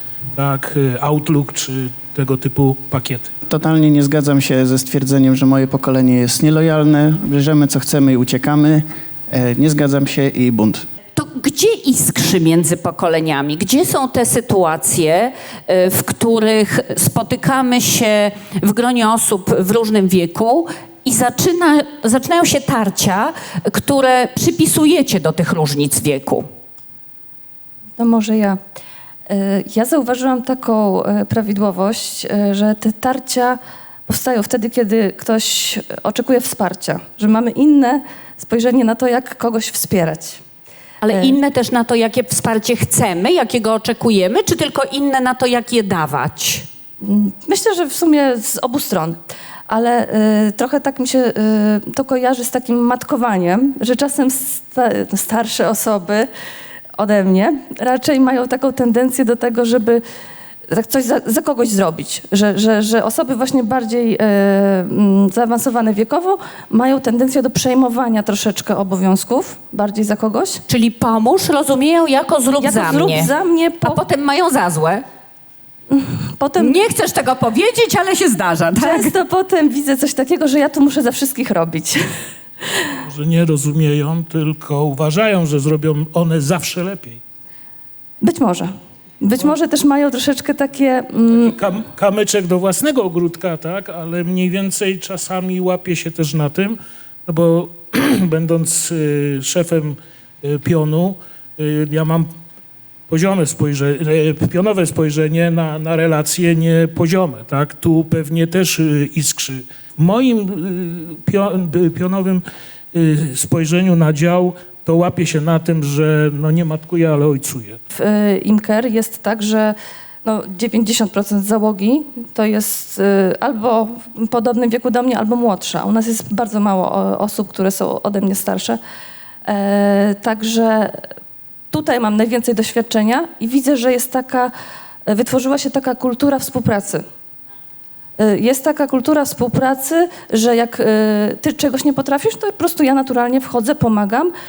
tak, Outlook czy tego typu pakiety. Totalnie nie zgadzam się ze stwierdzeniem, że moje pokolenie jest nielojalne, bierzemy co chcemy i uciekamy. E, Nie zgadzam się i bunt. To gdzie iskrzy między pokoleniami? Gdzie są te sytuacje, y, w których spotykamy się w gronie osób w różnym wieku i zaczyna, zaczynają się tarcia, które przypisujecie do tych różnic wieku? No może ja. E, Ja zauważyłam taką e, prawidłowość, e, że te tarcia powstają wtedy, kiedy ktoś oczekuje wsparcia, że mamy inne spojrzenie na to, jak kogoś wspierać. Ale inne też na to, jakie wsparcie chcemy, jakiego oczekujemy, czy tylko inne na to, jak je dawać? Myślę, że w sumie z obu stron. Ale y, trochę tak mi się y, to kojarzy z takim matkowaniem, że czasem sta, starsze osoby ode mnie raczej mają taką tendencję do tego, żeby tak coś za, za kogoś zrobić. Że, że, że osoby właśnie bardziej y, mm, zaawansowane wiekowo mają tendencję do przejmowania troszeczkę obowiązków bardziej za kogoś. Czyli pomóż rozumieją jako zrób Jako za zrób mnie. za mnie, A po, potem mają za złe. potem Nie chcesz tego powiedzieć, ale się zdarza, tak? często potem widzę coś takiego, że ja tu muszę za wszystkich robić. Że nie rozumieją, tylko uważają, że zrobią one zawsze lepiej. Być może. Być może też mają troszeczkę takie. Mm, Kam, kamyczek do własnego ogródka, tak, ale mniej więcej czasami łapie się też na tym, no bo będąc y, szefem y, pionu, y, ja mam poziome spojrzenie, pionowe spojrzenie na, na relacje nie poziome, tak? Tu pewnie też y, iskrzy. W moim y, pio, pionowym y, spojrzeniu na dział to łapie się na tym, że no nie matkuje, ale ojcuje. w Imker jest tak, że no 90% załogi to jest albo w podobnym wieku do mnie, albo młodsza. U nas jest bardzo mało osób, które są ode mnie starsze. E, także tutaj mam najwięcej doświadczenia i widzę, że jest taka, wytworzyła się taka kultura współpracy. Y, Jest taka kultura współpracy, że jak y, ty czegoś nie potrafisz, to po prostu ja naturalnie wchodzę, pomagam